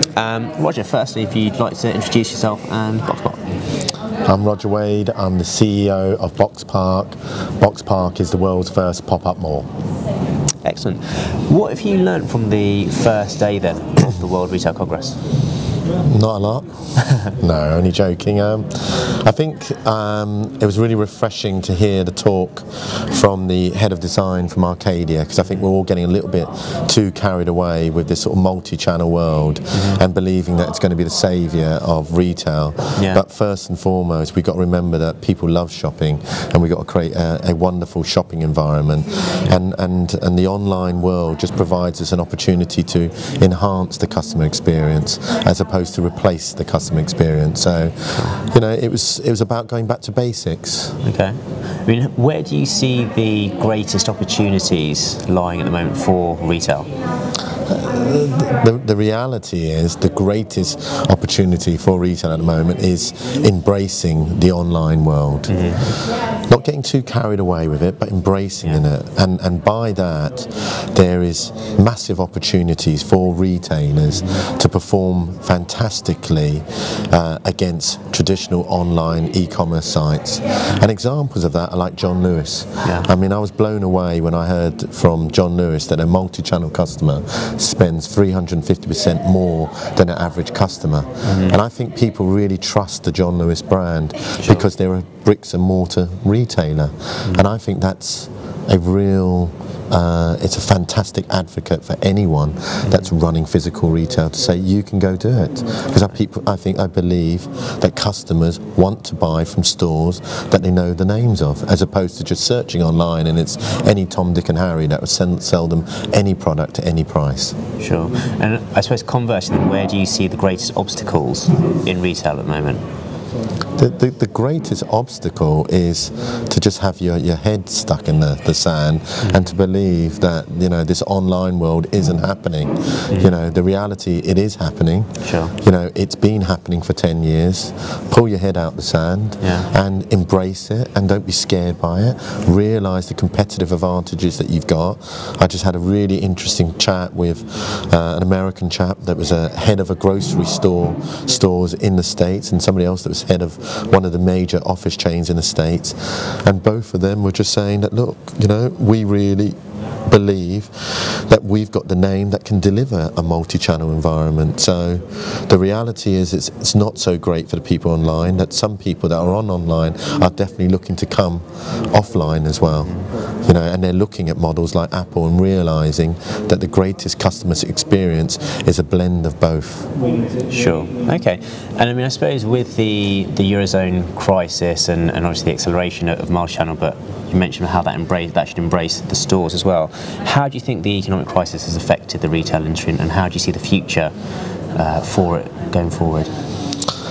Um, Roger, firstly, if you'd like to introduce yourself and BoxPark. I'm Roger Wade. I'm the CEO of BoxPark. Box Park is the world's first pop-up mall. Excellent. What have you learned from the first day then of the World Retail Congress? Not a lot. no, only joking. Um, I think um, it was really refreshing to hear the talk from the head of design from Arcadia because I think we're all getting a little bit too carried away with this sort of multi-channel world mm-hmm. and believing that it's going to be the saviour of retail. Yeah. But first and foremost, we've got to remember that people love shopping and we've got to create a, a wonderful shopping environment. And, and, and the online world just provides us an opportunity to enhance the customer experience as opposed opposed to replace the customer experience. So, you know, it was it was about going back to basics. Okay. I mean, where do you see the greatest opportunities lying at the moment for retail? The, the reality is the greatest opportunity for retail at the moment is embracing the online world. Mm-hmm. Not getting too carried away with it, but embracing yeah. it. And, and by that, there is massive opportunities for retailers mm-hmm. to perform fantastically uh, against traditional online e-commerce sites. And examples of that are like John Lewis. Yeah. I mean, I was blown away when I heard from John Lewis that a multi-channel customer spends 350% more than an average customer. Mm-hmm. And I think people really trust the John Lewis brand sure. because they're a bricks and mortar retailer. Mm-hmm. And I think that's a real uh, it's a fantastic advocate for anyone that's running physical retail to say you can go do it because I, people, I think I believe that customers want to buy from stores that they know the names of as opposed to just searching online and it's any Tom, Dick and Harry that would send, sell them any product at any price. Sure. And I suppose conversely, where do you see the greatest obstacles in retail at the moment? The, the, the, greatest obstacle is just have your, your head stuck in the, the sand mm. and to believe that you know this online world isn't happening. Mm. You know the reality it is happening. Sure. You know it's been happening for ten years. Pull your head out the sand yeah. and embrace it and don't be scared by it. Realise the competitive advantages that you've got. I just had a really interesting chat with uh, an American chap that was a head of a grocery store stores in the States and somebody else that was head of one of the major office chains in the States. And both of them were just saying that, look, you know, we really believe that we've got the name that can deliver a multi-channel environment. So the reality is it's, it's not so great for the people online, that some people that are on online are definitely looking to come offline as well. You know, and they're looking at models like Apple and realizing that the greatest customer experience is a blend of both. Sure. Okay. And I mean, I suppose with the, the Eurozone crisis and, and obviously the acceleration of multi-channel, but you mentioned how that embrace that should embrace the stores as well. How do you think the economic crisis has affected the retail industry, and how do you see the future uh, for it going forward?